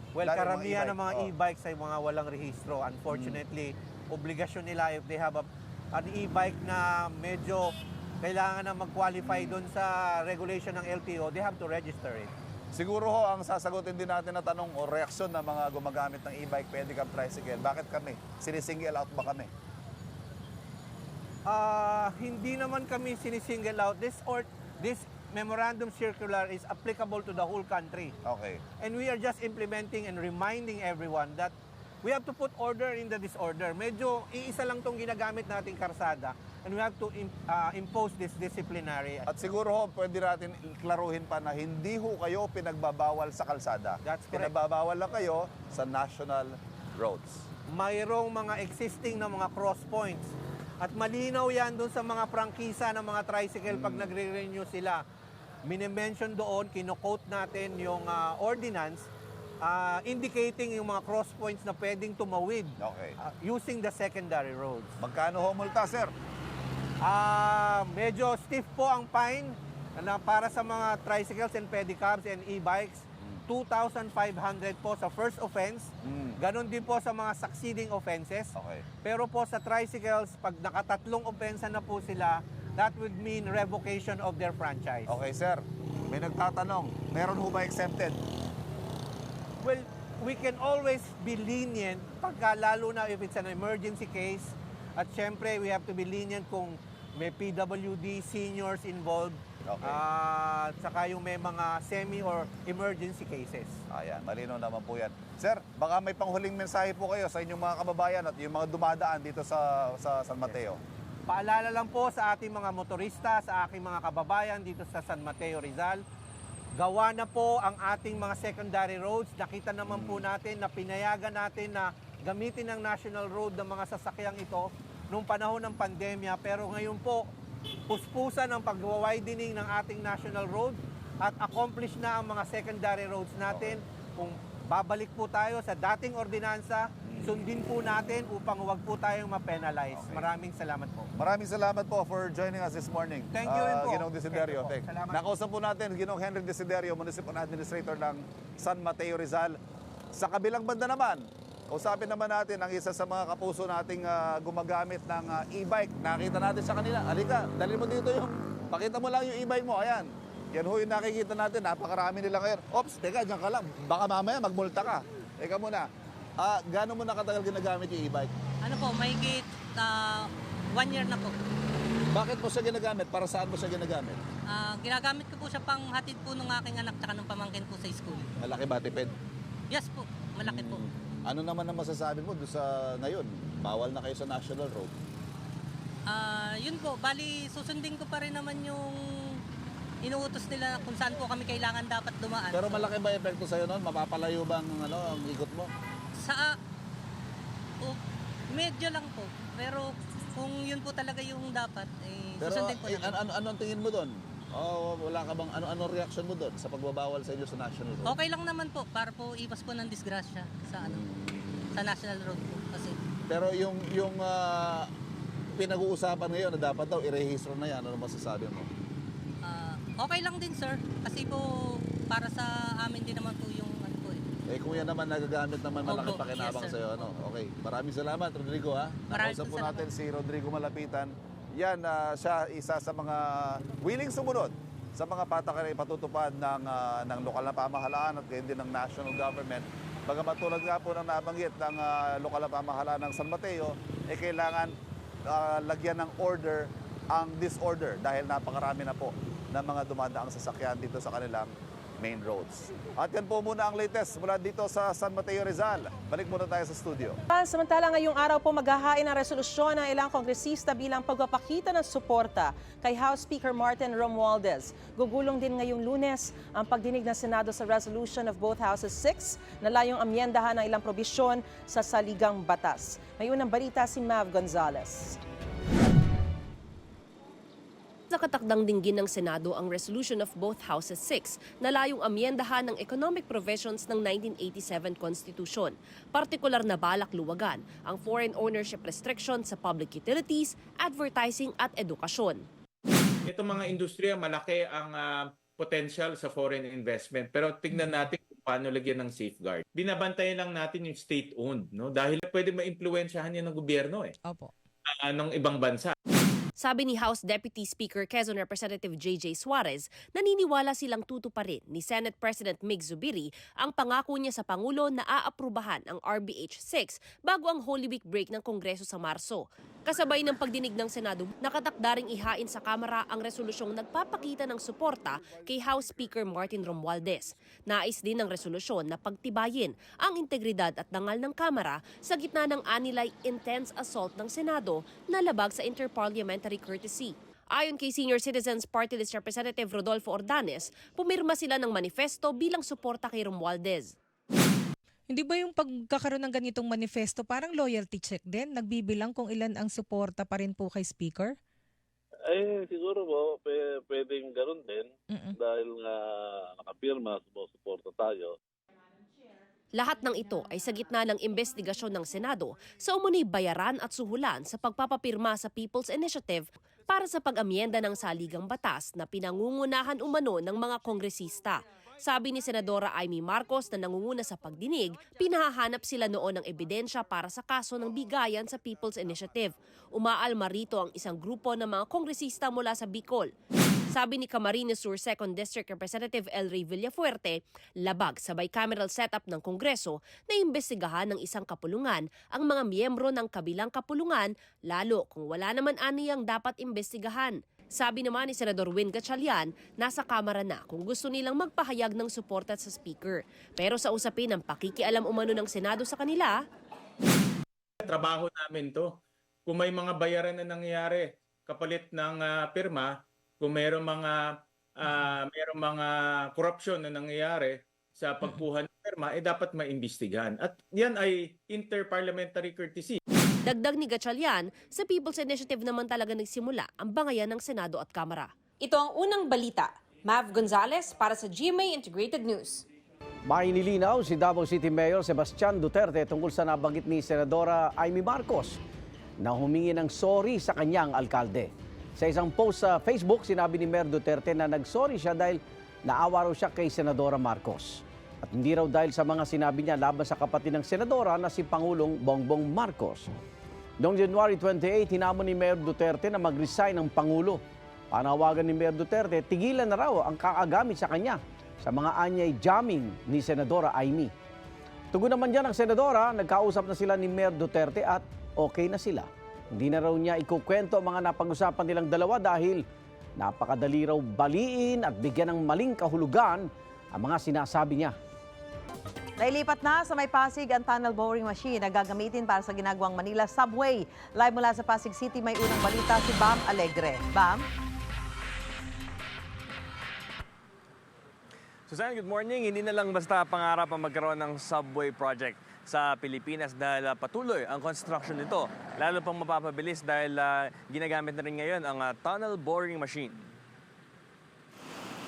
Well, Lalo karamihan ng mga oh. e-bikes ay mga walang rehistro. Unfortunately, obligasyon nila if they have a, an e-bike na medyo kailangan na mag-qualify doon sa regulation ng LTO, they have to register it. Siguro ho, ang sasagutin din natin na tanong o reaksyon ng mga gumagamit ng e-bike, pedicab, tricycle, bakit kami? Sinisingle out ba kami? Ah, hindi naman kami sinisingle out. This or this memorandum circular is applicable to the whole country. Okay. And we are just implementing and reminding everyone that we have to put order in the disorder. Medyo iisa lang tong ginagamit nating karsada and we have to im- ah, impose this disciplinary. At siguro ho, pwede natin klaruhin pa na hindi ho kayo pinagbabawal sa kalsada. That's correct. Pinagbabawal lang kayo sa national roads. mayroong mga existing na mga cross points. At malinaw yan doon sa mga prangkisa ng mga tricycle pag nagre-renew sila. Minimension doon, kino-quote natin yung ah, ordinance ah, indicating yung mga cross points na pwedeng tumawid Okay. ah, using the secondary roads. Magkano ho multa, sir? Ah, medyo stiff po ang fine na para sa mga tricycles and pedicabs and e-bikes. 2,500 po sa first offense. Mm. Ganon din po sa mga succeeding offenses. Okay. Pero po sa tricycles, pag nakatatlong opensa na po sila, that would mean revocation of their franchise. Okay, sir. May nagtatanong, meron ho ba exempted? Well, we can always be lenient pagka lalo na if it's an emergency case. At syempre, we have to be lenient kung may PWD seniors involved. Okay. Ah, at saka yung may mga semi or emergency cases. Ayan, malinaw naman po yan. Sir, baka may panghuling mensahe po kayo sa inyong mga kababayan at yung mga dumadaan dito sa, sa San Mateo. Paalala lang po sa ating mga motorista, sa aking mga kababayan dito sa San Mateo Rizal, gawa na po ang ating mga secondary roads. Nakita naman po natin na pinayagan natin na gamitin ang national road ng mga sasakyang ito nung panahon ng pandemya. Pero ngayon po, puspusan ang pag-widening ng ating national road at accomplish na ang mga secondary roads natin. Kung babalik po tayo sa dating ordinansa, sundin po natin upang huwag po tayong ma-penalize. Okay. Maraming salamat po. Maraming salamat po for joining us this morning. Thank you rin Ah, po. Ginong Desiderio. Thank you Salamat. Nakausap po natin Ginong Henry Desiderio, Municipal Administrator ng San Mateo Rizal. Sa kabilang banda naman, kausapin naman natin ang isa sa mga kapuso nating ah, gumagamit ng ah, e-bike. Nakita natin sa kanila. Halika, dali mo dito yung, pakita mo lang yung e-bike mo. Ayan. Yan ho yung nakikita natin. Napakarami nila ngayon. Ops, teka, dyan ka lang. Baka mamaya magmulta ka. Teka muna. Ah, gaano mo na katagal ginagamit yung e-bike? Ano po, may git one year na po. Bakit mo siya ginagamit? Para saan mo siya ginagamit? Ah, ginagamit ko po siya pang hatid po ng aking anak tsaka ng pamangkin po sa school. Malaki ba tipid? Yes po, malaki po. Ano naman ang masasabi mo doon sa ngayon? Bawal na kayo sa national road. Ah, yun po, bali susundin ko pa rin naman yung inuutos nila kung saan po kami kailangan dapat dumaan. Pero malaki ba epekto sa'yo noon? Mapapalayo ba ang, ano, ang ikot mo? Sa oh, medyo lang po. Pero kung yun po talaga yung dapat, eh, Pero susundin po eh, namin. ano, ano, ano ang tingin mo doon? Oh, wala ka bang ano ano reaction mo doon sa pagbabawal sa inyo sa national road? Okay lang naman po para po iwas po ng disgrasya sa ano sa national road po kasi Pero yung yung ah, pinag-uusapan ngayon na dapat daw irehistro na yan, ano masasabi mo? ah, okay lang din sir kasi po para sa amin din naman po eh. Kung yan naman nagagamit naman malaki Opo, pakinabang yes, sir. iyo ano. Okay. Maraming salamat Rodrigo ha. Maraming Nakausap po salamat. natin si Rodrigo Malapitan. Yan ah, siya isa sa mga willing sumunod sa mga patakaran ipatutupad ng ah, ng lokal na pamahalaan at gayon din ng national government. Bagamat tulad nga po ng nabanggit ng ah, lokal na pamahalaan ng San Mateo, eh kailangan ah, lagyan ng order ang disorder dahil napakarami na po ng mga dumadaang sasakyan dito sa kanilang main roads. At yan po muna ang latest mula dito sa San Mateo Rizal. Balik muna tayo sa studio. Samantala ngayong araw po maghahain ng resolusyon ng ilang kongresista bilang pagpapakita ng suporta kay House Speaker Martin Romualdez. Gugulong din ngayong lunes ang pagdinig ng Senado sa resolution of both Houses 6 na layong amyendahan ng ilang probisyon sa saligang batas. May unang balita si Mav Gonzalez. Nakatakdang dinggin ng Senado ang resolution of both Houses 6 na layong amyendahan ng economic provisions ng 1987 Constitution. Partikular na balak luwagan ang foreign ownership restriction sa public utilities, advertising at edukasyon. Itong mga industriya, malaki ang ah, potential sa foreign investment. Pero tignan natin kung paano lagyan ng safeguard. Binabantayan lang natin yung state-owned, no? Dahil pwede ma-impluensyahan yan ng gobyerno eh. Opo. Ah, ng ibang bansa. Sabi ni House Deputy Speaker Quezon Representative J.J. Suarez, naniniwala silang tutuparin ni Senate President Mig Zubiri ang pangako niya sa Pangulo na aaprubahan ang RBH 6 bago ang Holy Week break ng Kongreso sa Marso. Kasabay ng pagdinig ng Senado, nakatakdaring ihain sa Kamara ang resolusyong nagpapakita ng suporta kay House Speaker Martin Romualdez. Nais din ng resolusyon na pagtibayin ang integridad at dangal ng Kamara sa gitna ng anilay intense assault ng Senado na labag sa interparliamentary courtesy. Ayon kay Senior Citizens Party List Representative Rodolfo Ordanes, pumirma sila ng manifesto bilang suporta kay Romualdez. Hindi ba yung pagkakaroon ng ganitong manifesto parang loyalty check din? Nagbibilang kung ilan ang suporta pa rin po kay Speaker? Eh, siguro po, pwedeng ganun din Mm-mm. dahil nga nakapirma, sumusuporta tayo. Lahat ng ito ay sa gitna ng investigasyon ng Senado sa umunay bayaran at suhulan sa pagpapapirma sa People's Initiative para sa pag-amyenda ng saligang batas na pinangungunahan umano ng mga kongresista. Sabi ni Senadora Amy Marcos na nangunguna sa pagdinig, pinahahanap sila noon ng ebidensya para sa kaso ng bigayan sa People's Initiative. Umaalma rito ang isang grupo ng mga kongresista mula sa Bicol. Sabi ni Camarines Sur 2nd District Representative El Rey Villafuerte, labag sa bicameral setup ng Kongreso na imbestigahan ng isang kapulungan ang mga miyembro ng kabilang kapulungan lalo kung wala naman aniyang dapat imbestigahan. Sabi naman ni Senador Win Gatchalian, nasa Kamara na kung gusto nilang magpahayag ng suporta sa Speaker. Pero sa usapin ng pakikialam umano ng Senado sa kanila, trabaho namin to. Kung may mga bayaran na nangyayari kapalit ng ah, pirma, kung mayroong mga ah, mayroong mga corruption na nangyayari sa pagkuha ng pirma, eh dapat maimbestigahan. At yan ay interparliamentary courtesy. dagdag ni Gatchalian, sa People's Initiative naman talaga nagsimula ang bangayan ng Senado at Kamara. Ito ang unang balita. Mav Gonzalez para sa GMA Integrated News. May nilinaw si Davao City Mayor Sebastian Duterte tungkol sa nabanggit ni Senadora Amy Marcos na humingi ng sorry sa kanyang alkalde. Sa isang post sa Facebook, sinabi ni Mayor Duterte na nagsorry siya dahil naawa raw siya kay Senadora Marcos. At hindi raw dahil sa mga sinabi niya laban sa kapatid ng Senadora na si Pangulong Bongbong Marcos. Noong January 28, hinamon ni Mayor Duterte na mag-resign ng Pangulo. Panawagan ni Mayor Duterte, tigilan na raw ang kaagamit sa kanya sa mga anyay jamming ni Senadora Amy. Tugon naman dyan ang Senadora, nagkausap na sila ni Mayor Duterte at okay na sila. Hindi na raw niya ikukwento ang mga napag-usapan nilang dalawa dahil napakadali raw baliin at bigyan ng maling kahulugan ang mga sinasabi niya. Nailipat na sa may Pasig ang tunnel boring machine na gagamitin para sa ginagawang Manila Subway. Live mula sa Pasig City, may unang balita si Bam Alegre. Bam? Susan, good morning. Hindi na lang basta pangarap ang magkaroon ng subway project sa Pilipinas dahil ah, patuloy ang construction nito. Lalo pang mapapabilis dahil ah, ginagamit na rin ngayon ang ah, tunnel boring machine.